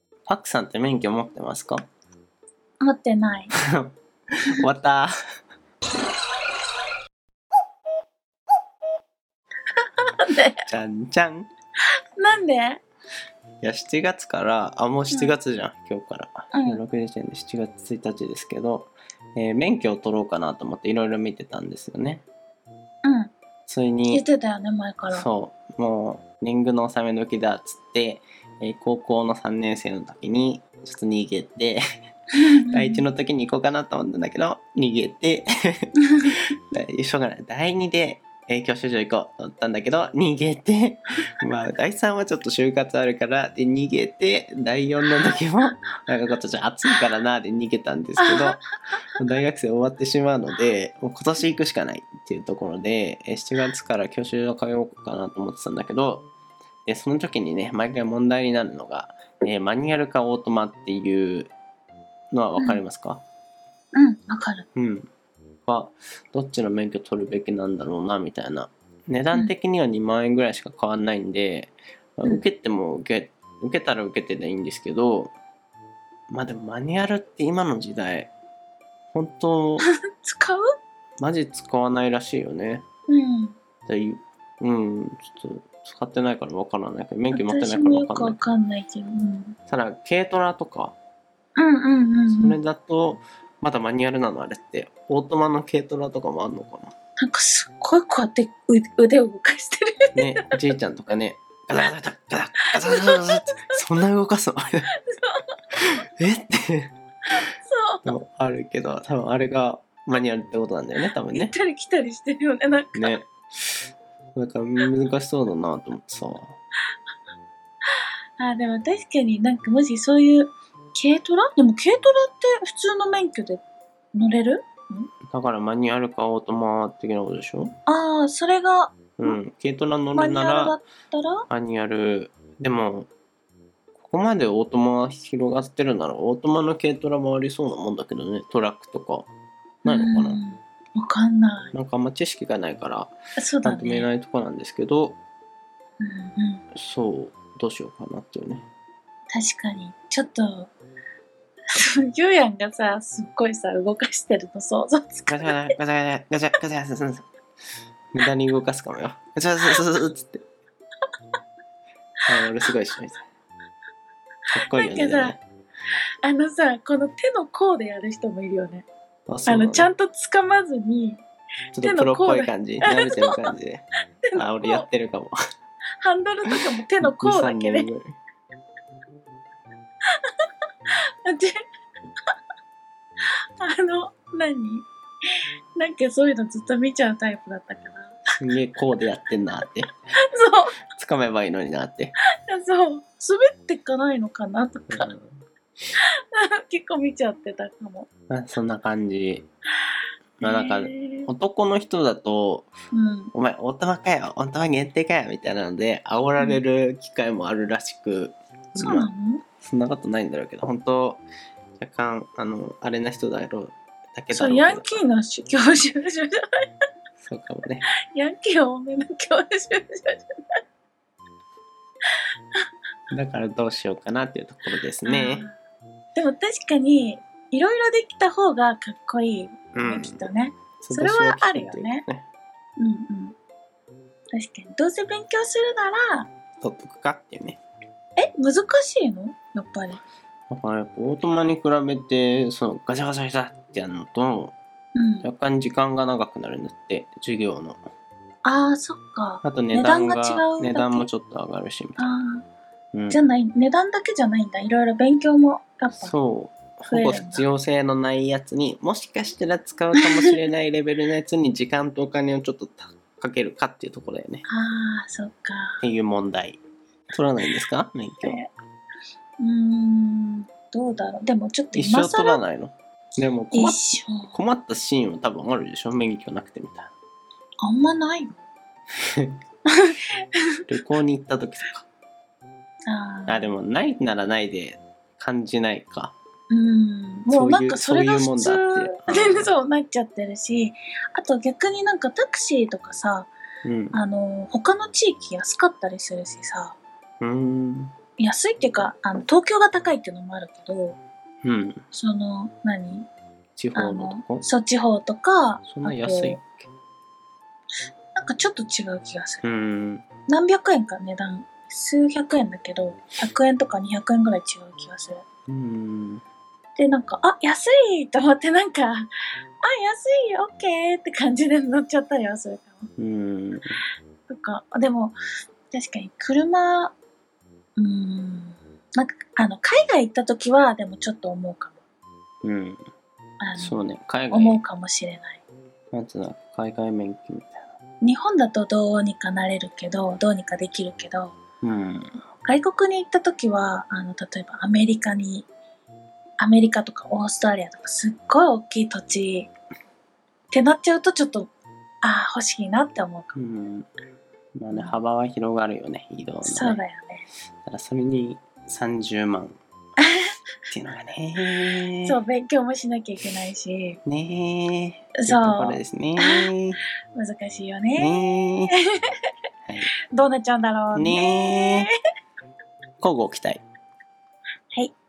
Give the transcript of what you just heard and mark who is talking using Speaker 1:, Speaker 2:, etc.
Speaker 1: パクさんって免許持ってますか
Speaker 2: 持ってない。
Speaker 1: 終わったー。
Speaker 2: なんで
Speaker 1: じゃんじゃん。い
Speaker 2: なんで
Speaker 1: や、7月から、あ、もう7月じゃん、今日から。
Speaker 2: うん
Speaker 1: 6時点で7月1日ですけど、えー免許を取ろうかなと思っていろいろ見てたんですよね。
Speaker 2: うん。
Speaker 1: つい
Speaker 2: 言っ
Speaker 1: に、
Speaker 2: てたよね、前から。
Speaker 1: そう、もう、リングの納め時だっつって、えー高校の3年生の時に、ちょっと逃げて、第1の時に行こうかなと思ったんだけど、逃げて、しょうがない。第2で、えー教習所行こうと思ったんだけど、逃げて、まあ、第3はちょっと就活あるから、で、逃げて、第4の時も、なんか今年暑いからな、で逃げたんですけど、もう大学生終わってしまうので、もう今年行くしかないっていうところで、えー7月から教習所通おうかなと思ってたんだけど、で、その時にね、毎回問題になるのが、えーマニュアルかオートマっていうのは分かりますか、
Speaker 2: うん、わかる。
Speaker 1: うん、はどっちの免許取るべきなんだろうなみたいな値段的には2万円ぐらいしか変わんないんで、まあ
Speaker 2: うん
Speaker 1: 受けても受け受けたら受けてでいいんですけどまあでもマニュアルって今の時代本当
Speaker 2: 使う
Speaker 1: マジ使わないらしいよね
Speaker 2: うん。
Speaker 1: でうんちょっと使ってないから分からないけど免許持ってない
Speaker 2: 私
Speaker 1: から
Speaker 2: もよ
Speaker 1: 分
Speaker 2: く
Speaker 1: かん
Speaker 2: わ
Speaker 1: ない
Speaker 2: かんないけど。うん
Speaker 1: ただ軽トラとか
Speaker 2: うんうんうん
Speaker 1: そ
Speaker 2: うん。
Speaker 1: れだとまだマニュアルなのあれってオートマの軽トラとかもあんのかな
Speaker 2: なんかすっごいこうやってう腕を動かしてる。
Speaker 1: ね、おじいちゃんとかね、ガタガタガタガタガタガタガタって、そんな動かすのえって、
Speaker 2: そう。
Speaker 1: でもあるけど、多分あれがマニュアルってことなんだよ ね、多分
Speaker 2: 行っ
Speaker 1: ね。
Speaker 2: たり来たりしてるよね、なんか。
Speaker 1: ね。なんか難しそうだなと思ってさ。
Speaker 2: あーでも確かになんかもしそういう軽トラでも軽トラって普通の免許で乗れる
Speaker 1: だからマニュアルかオートマ的なことでしょ
Speaker 2: ああそれが
Speaker 1: うん。軽トラ乗
Speaker 2: マ
Speaker 1: る
Speaker 2: ニュ
Speaker 1: な
Speaker 2: アルだ
Speaker 1: ら
Speaker 2: ったら
Speaker 1: マニュアル。でも、ここまでオートマが広がってるなら、オートマの軽トラもありそうなもんだけどね、トラックとか。ないのかな
Speaker 2: うんわかんな
Speaker 1: なんかあんま知識がないから、
Speaker 2: いそう
Speaker 1: な
Speaker 2: だ
Speaker 1: んと見え
Speaker 2: ね
Speaker 1: ないとこなんですけど、
Speaker 2: うんうん
Speaker 1: そうどうしようかなっていうね
Speaker 2: 確かにちょっと ゆうやんがさすっごいさ動かしてるの想像つか
Speaker 1: ガチ
Speaker 2: ない
Speaker 1: ャガチャガチャガチャガチャガチャガチャガチャ無駄に動かすかもよガチャガチャガチャガチャガチャっつってあ俺すごいしないかっこいいよね
Speaker 2: なんかさあのさこの手の甲でやる人もいるよね
Speaker 1: でもあそう
Speaker 2: あ
Speaker 1: な
Speaker 2: の
Speaker 1: の
Speaker 2: ちゃんとつかまずに
Speaker 1: ちょっとプロっぽい感じ舐めてる感じで
Speaker 2: 手の甲
Speaker 1: あ俺やってるかも
Speaker 2: ハンドルとかも手の甲だ
Speaker 1: 2 3
Speaker 2: けで
Speaker 1: 人ぐらい
Speaker 2: で、 あの、何なんかそういうのずっと見ちゃうタイプだったから。
Speaker 1: すんげえこうでやってんなって
Speaker 2: そ
Speaker 1: 掴めばいいのになって、
Speaker 2: う、そう、滑ってかないのかなと
Speaker 1: う
Speaker 2: か、 結構見ちゃってたかも。
Speaker 1: んまあ、そんな感じまあなん
Speaker 2: へ
Speaker 1: か
Speaker 2: ー
Speaker 1: 男の人だと
Speaker 2: うん。
Speaker 1: お前、オートマかよ、オートマ限定かよ、みたいなので、煽られる機会もあるらしく、
Speaker 2: そうな
Speaker 1: まあ
Speaker 2: の
Speaker 1: そんなことないんだろうけど、本当若干、あの、あれな人だろう、だけだ
Speaker 2: そ
Speaker 1: ろう
Speaker 2: う、
Speaker 1: けど
Speaker 2: ヤンキーの教習所じゃない。
Speaker 1: そうかもね。
Speaker 2: ヤンキー多めの教習所じ
Speaker 1: だからどうしようかなっていうところです
Speaker 2: ゃない。
Speaker 1: ね。
Speaker 2: でも確かに、いろいろできた方がかっこいいね、
Speaker 1: うん。
Speaker 2: きっとね。
Speaker 1: 潰しを切
Speaker 2: それはあるよね
Speaker 1: っていうか。
Speaker 2: うんうん。確かに。どうせ勉強するなら、
Speaker 1: 取っとくかっていうね。
Speaker 2: え難しいのやっぱり。
Speaker 1: だからやっぱオートマに比べて、そのガチャガチャガチャってやるのと、
Speaker 2: うん。
Speaker 1: 若干時間が長くなるんだって、授業の。
Speaker 2: ああ、そっか。
Speaker 1: あと値段が、
Speaker 2: 値段が違うだけ
Speaker 1: 値段もちょっと上がるし、みたい
Speaker 2: あ
Speaker 1: な。う
Speaker 2: あ、
Speaker 1: ん
Speaker 2: じゃない、値段だけじゃないんだ。いろいろ勉強もやっぱ。
Speaker 1: そう。
Speaker 2: 増
Speaker 1: ほ
Speaker 2: える
Speaker 1: ぼ
Speaker 2: んだ
Speaker 1: 必要性のないやつにもしかしたら使うかもしれないレベルのやつに時間とお金をちょっとたかけるかっていうところだよね。
Speaker 2: ああ、そっか
Speaker 1: っ。ていう問題。取らないんですか免許。
Speaker 2: えうーん、どうだろう。でもちょっと
Speaker 1: 一生
Speaker 2: 今
Speaker 1: 取ら
Speaker 2: 更
Speaker 1: ないの。でも困っ
Speaker 2: 一生。
Speaker 1: 困ったシーンは多分あるでしょ免許なくてみたいな。
Speaker 2: あんまないよ。
Speaker 1: 旅行に行った時とか。
Speaker 2: ああ
Speaker 1: あ、でもないならないで感じないか。
Speaker 2: うん。もうなんかそ
Speaker 1: そうい
Speaker 2: れ
Speaker 1: う
Speaker 2: が普
Speaker 1: そういうもん
Speaker 2: 通
Speaker 1: だっていう
Speaker 2: そうなっちゃってるし、あと逆になんかタクシーとかさ、
Speaker 1: うん。う
Speaker 2: あの、他の地域安かったりするしさ、
Speaker 1: ーん。
Speaker 2: 安いっていうかあの東京が高いっていうのもあるけど
Speaker 1: うん。
Speaker 2: その何
Speaker 1: 地
Speaker 2: あ
Speaker 1: 方のと
Speaker 2: の
Speaker 1: こ
Speaker 2: そう地方とか
Speaker 1: そんな安いっ
Speaker 2: あとなんかちょっと違う気がす
Speaker 1: け
Speaker 2: る、
Speaker 1: うん。
Speaker 2: 何百円か値段数百円だけど100円とか200円ぐらい違う気がする
Speaker 1: うん。
Speaker 2: でなんかあ安いと思ってなんかあ安いオッケーって感じで乗っちゃったりはするかも
Speaker 1: うん。
Speaker 2: とかあでも確かに車うーんなんかあの海外行った時はでもちょっと思うかも
Speaker 1: うん。
Speaker 2: あの
Speaker 1: そうね。海
Speaker 2: 思う
Speaker 1: 外、
Speaker 2: かもしれない
Speaker 1: なんつうの、海外免許みたい
Speaker 2: 日本だとどうにかなれるけどどうにかできるけど
Speaker 1: な。うん。
Speaker 2: 外国に行った時はあの例えばアメリカにアメリカとかオーストラリアとかすっごい大きい土地ってなっちゃうとちょっとああ欲しいなって思うか
Speaker 1: う
Speaker 2: も、
Speaker 1: ん。まあね、幅は広がるよね、移動の、ね。
Speaker 2: そうだよね、
Speaker 1: ただそれに30万っていうのがね。
Speaker 2: そう勉強もしなきゃいけないし
Speaker 1: ねえ。
Speaker 2: そう
Speaker 1: いところですね。
Speaker 2: 難しいよね
Speaker 1: ね
Speaker 2: どうなっちゃうんだろ
Speaker 1: え。
Speaker 2: うね
Speaker 1: ねえ。交互期待。
Speaker 2: はい。